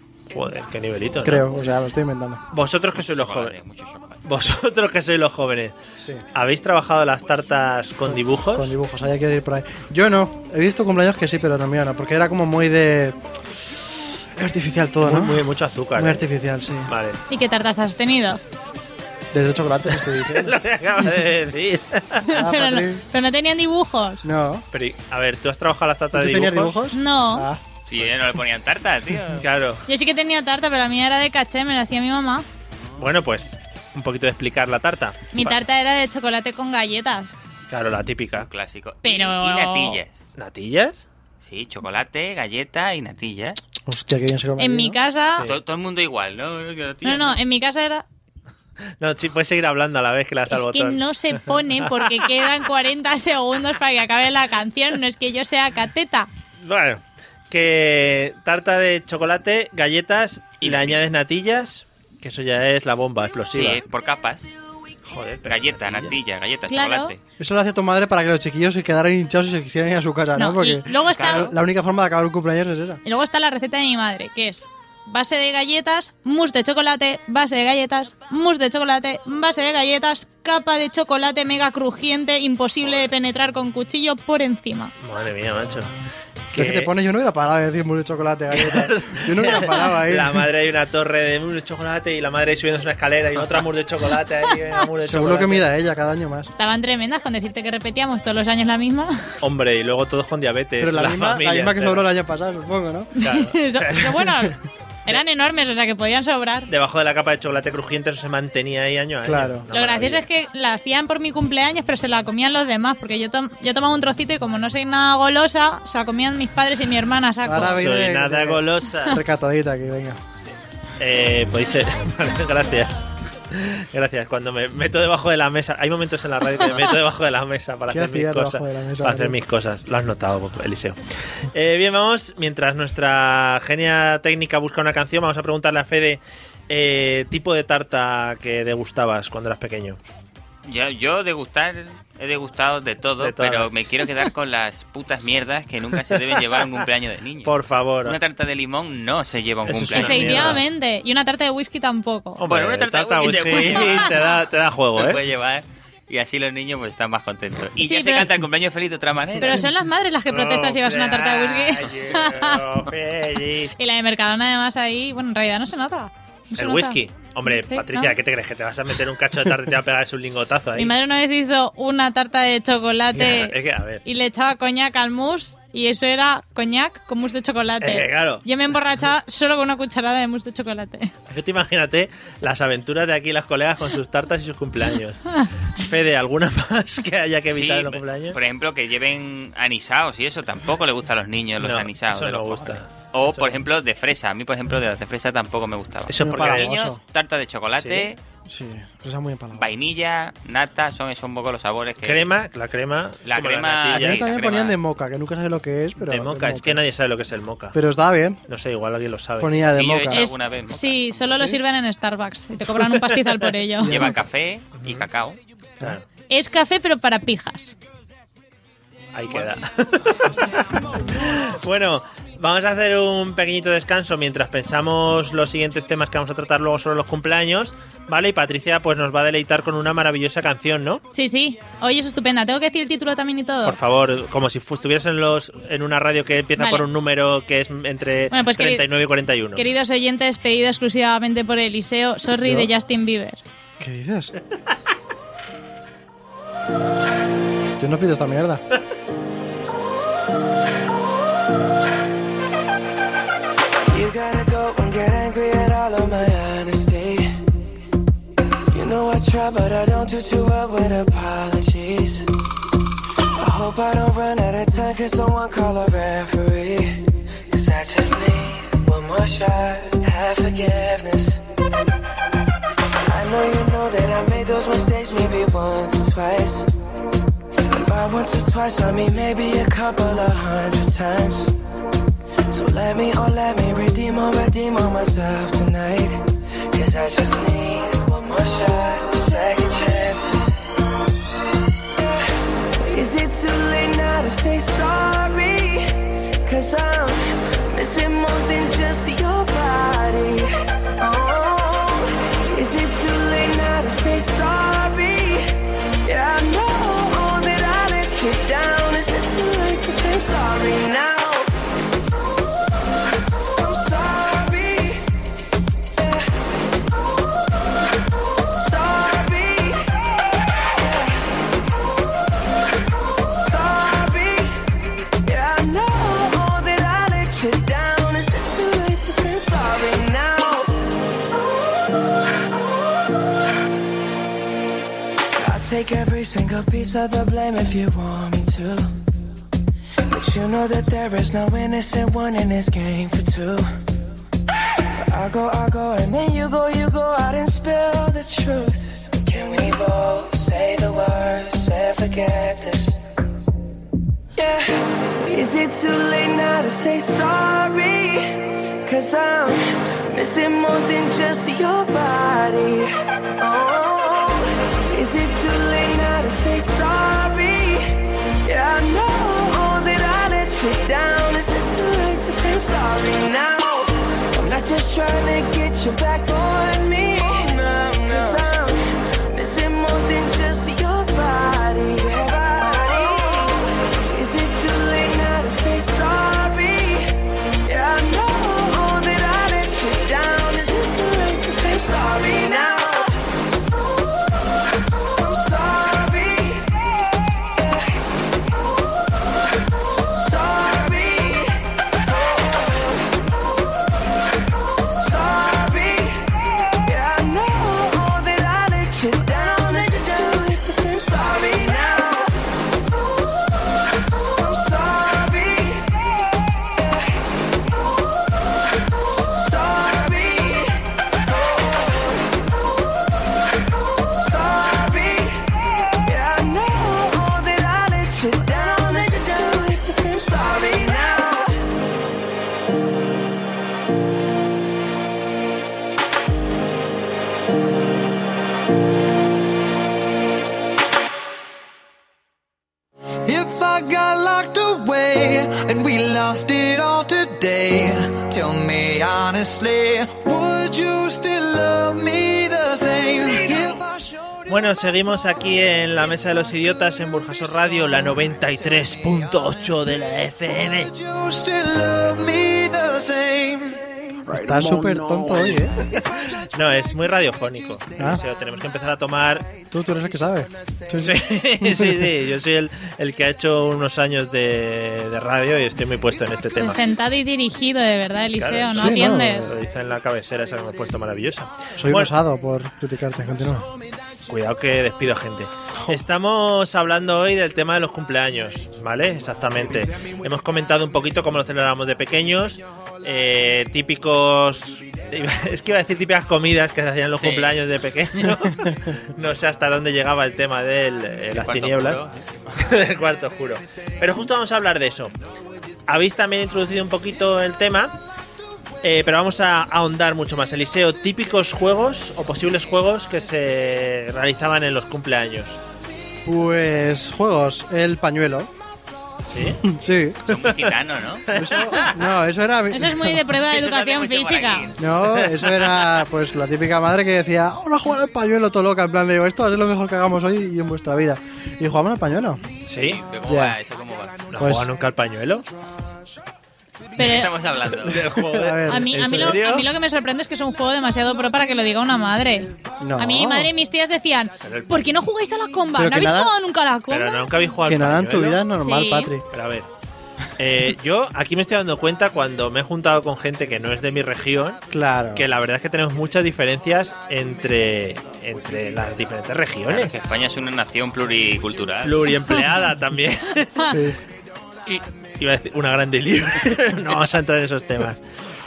Sí, Joder, qué nivelito. ¿no? creo. O sea, lo estoy inventando. Vosotros que sois los Chocolate, jóvenes. mucho chocolate. Vosotros que sois los jóvenes. Sí. ¿Habéis trabajado las tartas con dibujos? Con dibujos, había que ir por ahí. Yo no. He visto cumpleaños que sí, pero no mío no. Porque era como muy de... Artificial todo, ¿no? Muy, muy- mucho azúcar. Muy ¿eh? artificial, sí. Vale. ¿Y qué tartas has tenido? Desde chocolate, estoy diciendo. Lo que acabas de decir. Ah, pero, Patri. no, pero no tenían dibujos. No. Pero, y- a ver, ¿tú has trabajado las ¿Tú tartas de tenías dibujos? dibujos? No. Ah, Sí, eh, no le ponían tarta, tío. Claro. Yo sí que tenía tarta, pero la mía era de caché, me la hacía mi mamá. Bueno, pues un poquito de explicar la tarta. Mi Va- tarta era de chocolate con galletas. Claro, la típica. Un clásico. Pero- Y, y natillas. ¿Natillas? Sí, chocolate, galleta y natillas. hostia, qué bien se come en aquí, mi ¿no? casa... Sí. To- Todo el mundo igual, ¿no? No, que No, natillas, no, en mi casa era... No, sí, puedes seguir hablando a la vez que las al Es que botón. no se pone porque quedan 40 segundos para que acabe la canción. No es que yo sea cateta. Bueno, que tarta de chocolate, galletas y le añades natillas, que eso ya es la bomba Sí, explosiva. eh, por capas. Joder, pero Galleta, natillas. natilla, galleta, Claro. chocolate. Eso lo hacía tu madre para que los chiquillos se quedaran hinchados y se quisieran ir a su casa, ¿no? No, y Porque luego está... claro. la única forma de acabar un cumpleaños es esa. Y luego está la receta de mi madre, que es base de galletas, mousse de chocolate, base de galletas, mousse de chocolate, base de galletas, capa de chocolate mega crujiente, imposible de penetrar con cuchillo por encima. Madre mía, macho. Lo que te pones, yo no hubiera parado de decir mucho chocolate, galleta. Yo no hubiera parado ahí. La madre hay una torre de mousse de chocolate y la madre ahí subiendo una escalera y otra mousse de chocolate ahí, venga, mousse de Seguro que chocolate. mida ella cada año más. Estaban tremendas con decirte que repetíamos todos los años la misma. Hombre, y luego todos con diabetes. Pero la, misma, familia la misma que entera. sobró el año pasado, supongo, ¿no? Claro. Eso- pero bueno, eran enormes, o sea que podían sobrar. Debajo de la capa de chocolate crujiente eso se mantenía ahí año a año. Claro. Una Lo gracioso maravilla. es que la hacían por mi cumpleaños, pero se la comían los demás, porque yo, tom- yo tomaba un trocito y como no soy nada golosa, se la comían mis padres y mi hermana a saco. Ahora ve- Soy viene- nada viene- golosa. Recatadita aquí, venga. Eh, podéis ser. Vale, gracias. Gracias. Cuando me meto debajo de la mesa, hay momentos en la radio que me meto debajo de la mesa para ¿Qué hacer mis hacías debajo cosas. de la mesa, para hacer Mario? mis cosas. Lo has notado, Eliseo. Eh, bien, vamos. Mientras nuestra genia técnica busca una canción, vamos a preguntarle a Fede eh, tipo de tarta que degustabas cuando eras pequeño. Yo, yo degustar, he degustado de todo, De todo. pero me quiero quedar con las putas mierdas que nunca se deben llevar a un cumpleaños de niño. Por favor. Una tarta de limón no se lleva a un Eso es cumpleaños. una mierda. Efectivamente, y una tarta de whisky tampoco. Hombre, Bueno, una tarta whisky Pues, se whisky puede. te da, te da juego, Se puede ¿eh? llevar y así los niños pues están más contentos. Y Sí, ya se pero- canta el cumpleaños feliz de otra manera. Pero son las madres las que protestan si llevas una tarta de whisky. whisky. Y la de Mercadona, además, ahí, bueno, en realidad no se nota. No se El nota. whisky. Hombre, Sí, Patricia, ¿no? ¿qué te crees? ¿Que te vas a meter un cacho de tarta y te va a pegar eso un lingotazo ahí? Mi madre una vez hizo una tarta de Es chocolate que, a ver. y le echaba coñac al mousse y eso era coñac con mousse de Es que, chocolate. claro. Yo me emborrachaba solo con una cucharada de mousse de chocolate. Es que te imagínate las aventuras de aquí las colegas con sus tartas y sus cumpleaños. Fede, ¿alguna más que haya que evitar Sí, en los cumpleaños? Por ejemplo, que lleven anisados y eso tampoco le gusta a los niños, los No, anisados. eso de no los gusta. cojones. O, por ejemplo, de fresa. A mí, por ejemplo, de las de fresa tampoco me gustaba. Eso No porque para Niños, Eso. tarta de chocolate, Sí, pero está muy empalado. Vainilla, nata, son esos un poco los sabores que... Crema, la crema. La como crema- natilla. sí, Ayer la también crema. ponían de moca, que nunca sé lo que es, pero. de moca, es que nadie sabe lo que es el moca. Pero estaba bien. No sé, igual alguien lo sabe. Ponía de Sí, yo he moca. hecho- alguna vez, ¿no? Sí, solo lo sirven en Starbucks y te cobran un pastizal por ello. Lleva café y cacao. Claro, Es café, pero para pijas. ahí queda. bueno, vamos a hacer un pequeñito descanso mientras pensamos los siguientes temas que vamos a tratar luego sobre los cumpleaños, ¿vale? Y Patricia pues nos va a deleitar con una maravillosa canción, ¿no? Sí, sí. Oye, es estupenda. Tengo que decir el título también y todo. Por favor, como si fu- estuvieras en los en una radio que empieza Vale. por un número que es entre Bueno, pues, queri- 39 y 41. Queridos oyentes, pedida exclusivamente por Eliseo, Sorry ¿Yo? de Justin Bieber. ¿Qué dices? Yo no pido esta mierda. You gotta go and get angry at all of my honesty. You know I try, but I don't do too well with apologies. I hope I don't run out of time, cause someone call a referee. Cause I just need one more shot, have forgiveness. I know you know that I made those mistakes maybe once or twice. And by once or twice, I mean maybe a couple of hundred times. So let me, oh let me redeem or redeem on myself tonight. Cause I just need one more shot, second chance. Is it too late now to say sorry? Cause I'm missing more than just your body. Oh, is it too late now to say sorry? Yeah, I know that I let you down. Is it too late to say sorry now? I'm sorry. Yeah. Sorry. Yeah. Sorry. Yeah, I know that I let you down. Is it too late to say I'm sorry now? I'll take every single piece of the blame if you want me to. But you know that there is no innocent one in this game for two. But I go, I go, and then you go, you go out and spill the truth. Can we both say the words and forget this? Yeah. Is it too late now to say sorry? Cause I'm missing more than just your body. Oh, is it too late now to say sorry? Yeah, I know that I let you down. Is it too late to say I'm sorry now? I'm not just trying to get you back on me. Cause I'm missing more than just your body. Oh, Is it too late now to say sorry? Yeah, I know that I let you down. Is it too late to say I'm sorry now? I'm sorry. Yeah. Sorry. Sorry. Yeah, I know that I let you down. Is it too late to say I'm sorry now? I'm sorry. Sorry. Sorry. Yeah, I know that I let you down. Is it too late to say I'm sorry now? If I got locked away and we lost it all today, tell me honestly, would you still love me the same? If I showed you Bueno, seguimos aquí en la Mesa de los Idiotas en Burjasor Radio, la 93.8 de la FM. would you still love me the same? Está súper tonto hoy, ¿eh? No, es muy radiofónico. Ah. O sea, tenemos que empezar a tomar... Tú, tú eres el que sabe. Sí, Sí, sí, sí. sí, yo soy el, el que ha hecho unos años de, de radio y estoy muy puesto en este tema. Presentado y dirigido, de verdad, Eliseo. Claro, no sí, no, atiendes. Lo dice en la cabecera esa que me he puesto maravillosa. Soy un Bueno, osado por criticarte, continúa. Cuidado que despido gente. Estamos hablando hoy del tema de los cumpleaños, ¿vale? Exactamente. Hemos comentado un poquito cómo lo celebrábamos de pequeños, eh, típicos Es que iba a decir típicas comidas que se hacían en los Sí. cumpleaños de pequeño. No sé hasta dónde llegaba el tema de eh, las cuarto tinieblas. oscuro, del cuarto oscuro. Pero justo vamos a hablar de eso. Habéis también introducido un poquito el tema, eh, pero vamos a ahondar mucho más. Eliseo, típicos juegos o posibles juegos que se realizaban en los cumpleaños. Pues juegos, el pañuelo. ¿Sí? Sí. Son muy gitanos, ¿no? Eso, no, eso era. Eso es muy de prueba de Eso sale educación mucho por física. aquí. No, eso era pues la típica madre que decía, vamos a jugar al pañuelo todo loca, en plan, le digo, esto es lo mejor que hagamos hoy y en vuestra vida. Y jugamos al pañuelo. ¿Sí? ¿Pero ¿Cómo Ya. va? ¿Eso cómo va? ¿No Pues- has jugado nunca al pañuelo? Pero Estamos hablando. ver, a mí, a, ¿en mí lo, serio? a mí lo que me sorprende es que es un juego demasiado pro para que lo diga una madre. No. A mí mi madre y mis tías decían, Pero- ¿por qué no jugáis a la comba? Pero ¿No que habéis nada- jugado nunca a la comba? Pero nunca habéis jugado al Que nada en tu pañuelo. vida es normal, Sí. Patri. Pero a ver, eh, yo aquí me estoy dando cuenta cuando me he juntado con gente que no es de mi región, Claro. que la verdad es que tenemos muchas diferencias entre, entre las diferentes Claro, regiones. que España es una nación pluricultural. Pluriempleada también. Sí. Y- iba a decir una grande libre. no vamos a entrar en esos temas.